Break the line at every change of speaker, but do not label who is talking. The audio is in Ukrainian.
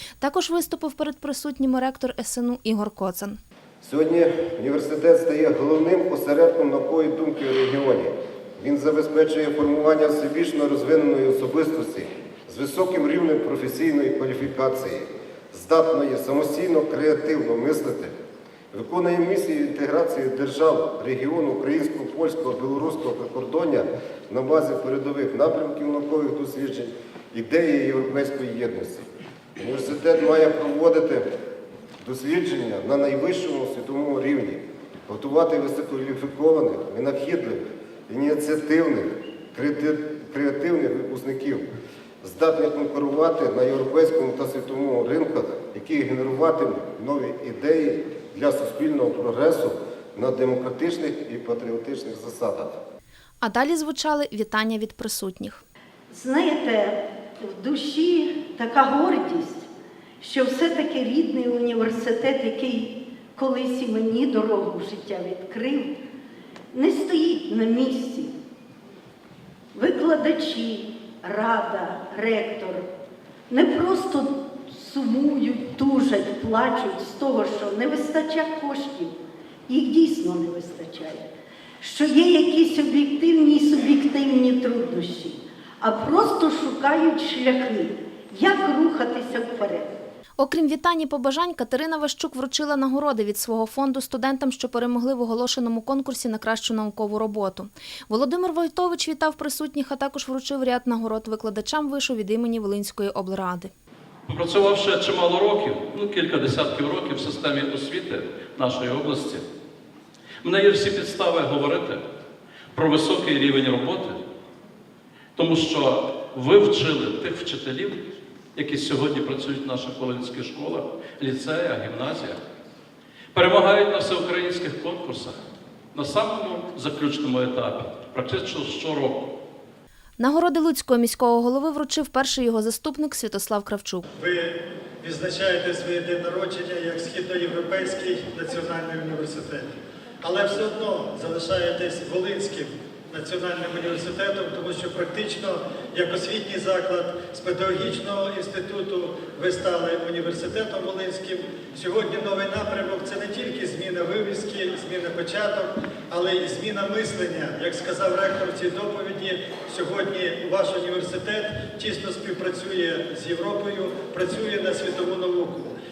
Також виступив перед присутніми ректор СНУ Ігор Коцан.
Сьогодні університет стає головним осередком наукової думки в регіоні. Він забезпечує формування всебічно розвиненої особистості з високим рівнем професійної кваліфікації, здатної самостійно креативно мислити, виконує місію інтеграції держав регіону українського, польського, білоруського прикордоння на базі передових напрямків наукових досліджень, ідеї європейської єдності. Університет має проводити дослідження на найвищому світовому рівні, готувати висококваліфікованих, винахідливих, ініціативних, креативних випускників, здатних конкурувати на європейському та світовому ринках, які генеруватимуть нові ідеї для суспільного прогресу на демократичних і патріотичних засадах.
А далі звучали вітання від присутніх.
Знаєте, в душі така гордість, що все-таки рідний університет, який колись і мені дорогу в життя відкрив, не стоїть на місці. Викладачі, рада, ректор не просто сумують, тужать, плачуть з того, що не вистачає коштів, їх дійсно не вистачає, що є якісь об'єктивні і суб'єктивні труднощі, а просто шукають шляхи, як рухатися вперед.
Окрім вітань і побажань, Катерина Ващук вручила нагороди від свого фонду студентам, що перемогли в оголошеному конкурсі на кращу наукову роботу. Володимир Войтович вітав присутніх, а також вручив ряд нагород викладачам вишу від імені Волинської облради.
Попрацювавши чимало років, ну кілька десятків років в системі освіти нашої області, в мене є всі підстави говорити про високий рівень роботи, тому що ви вчили тих вчителів, які сьогодні працюють в наших волинських школах, ліцеях, гімназіях, перемагають на всеукраїнських конкурсах на самому заключному етапі, практично щороку.
Нагороди Луцького міського голови вручив перший його заступник Святослав Кравчук.
Ви відзначаєте своє день народження як Східноєвропейський національний університет, але все одно залишаєтесь Волинським національним університетом, тому що практично як освітній заклад з педагогічного інституту ви стали університетом Волинським. Сьогодні новий напрямок це не тільки зміна вивіски, зміна початок, але і зміна мислення. Як сказав ректор в цій доповіді, сьогодні ваш університет тісно співпрацює з Європою, працює на світову науку.